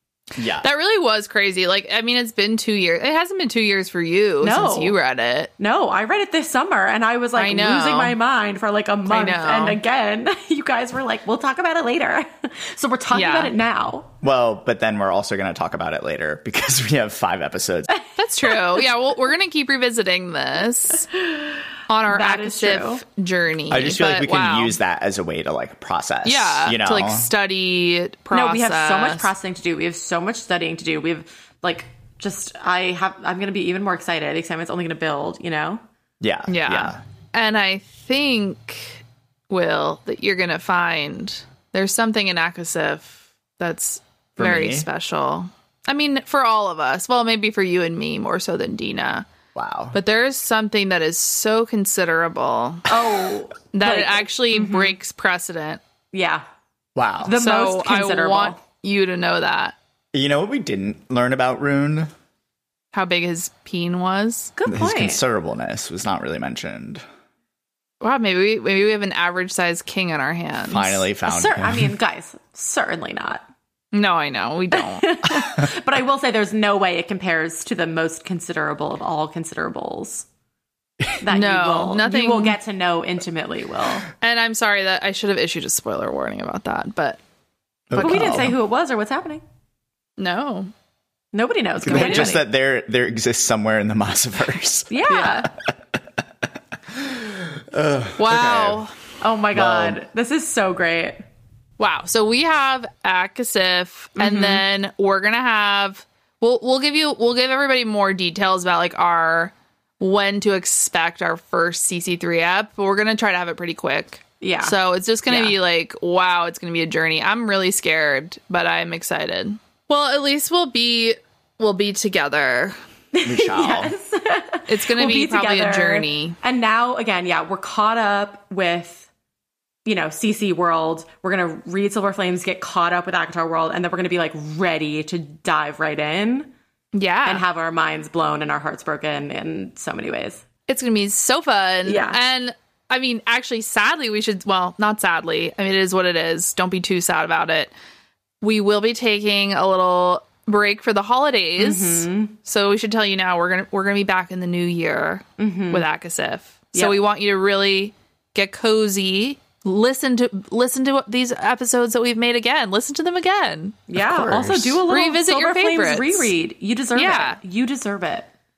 yeah. That really was crazy. Like, I mean, it's been two years. It hasn't been two years for you No. since you read it. No, I read it this summer and I was like I know. losing my mind for like a month. know. And again, you guys were like, we'll talk about it later. so we're talking Yeah. about it now. Well, but then we're also going to talk about it later because we have five episodes. That's true. yeah, well, we're gonna keep revisiting this on our That is active journey. I just feel like but we can wow. use that as a way to like process. yeah, you know, to like study process. No, we have so much processing to do. We have so much studying to do. We have like just I have I'm gonna be even more excited. Excitement's only gonna build, you know? yeah, Yeah. And I think, Will, that you're going to find there's something in Akasif that's For very me? special. I mean, for all of us. Well, maybe for you and me more so than Dina. Wow. But there is something that is so considerable Oh that it Like- mm-hmm. actually breaks precedent. yeah. wow. The So most I considerable. want you to know that you know what we didn't learn about Rune? how big his peen was. Good His point. considerableness was not really mentioned. Wow, maybe we, maybe we have an average sized king on our hands. Finally found Sir, him. I mean, guys, certainly not. No, I know we don't. But I will say there's no way it compares to the most considerable of all considerables. That No, you will, nothing- you will get to know intimately, Will. And I'm sorry that I should have issued a spoiler warning about that, but But we didn't Oh. say who it was or what's happening. no. Nobody knows. But Nobody just knows. that there there exists somewhere in the Mossiverse. yeah. Wow. Oh my god, this is so great. Wow. So we have Akasif Mm-hmm. and then we're going to have we'll we'll give you we'll give everybody more details about like our when to expect our first CC3 app, but we're going to try to have it pretty quick. Yeah. So it's just going to Yeah. be like, wow, it's going to be a journey. I'm really scared, but I'm excited. Well, at least we'll be we'll be together. We shall. It's going to We'll be, be, probably together. a journey. And now again, yeah, we're caught up with you know, CC World. We're gonna read Silver Flames, get caught up with Akatar World, and then we're gonna be like ready to dive right in Yeah. and have our minds blown and our hearts broken in so many ways. It's gonna be so fun. Yeah. And I mean, actually, sadly, we should well, not sadly. I mean, it is what it is. Don't be too sad about it. We will be taking a little break for the holidays. So we should tell you now we're gonna we're gonna be back in the new year with Akasif. So Yep. we want you to really get cozy. Listen to listen to these episodes that we've made again. Listen to them again. Yeah. course. Also do a little Revisit Silver your Flames favorites. reread. You deserve Yeah. it. You deserve it.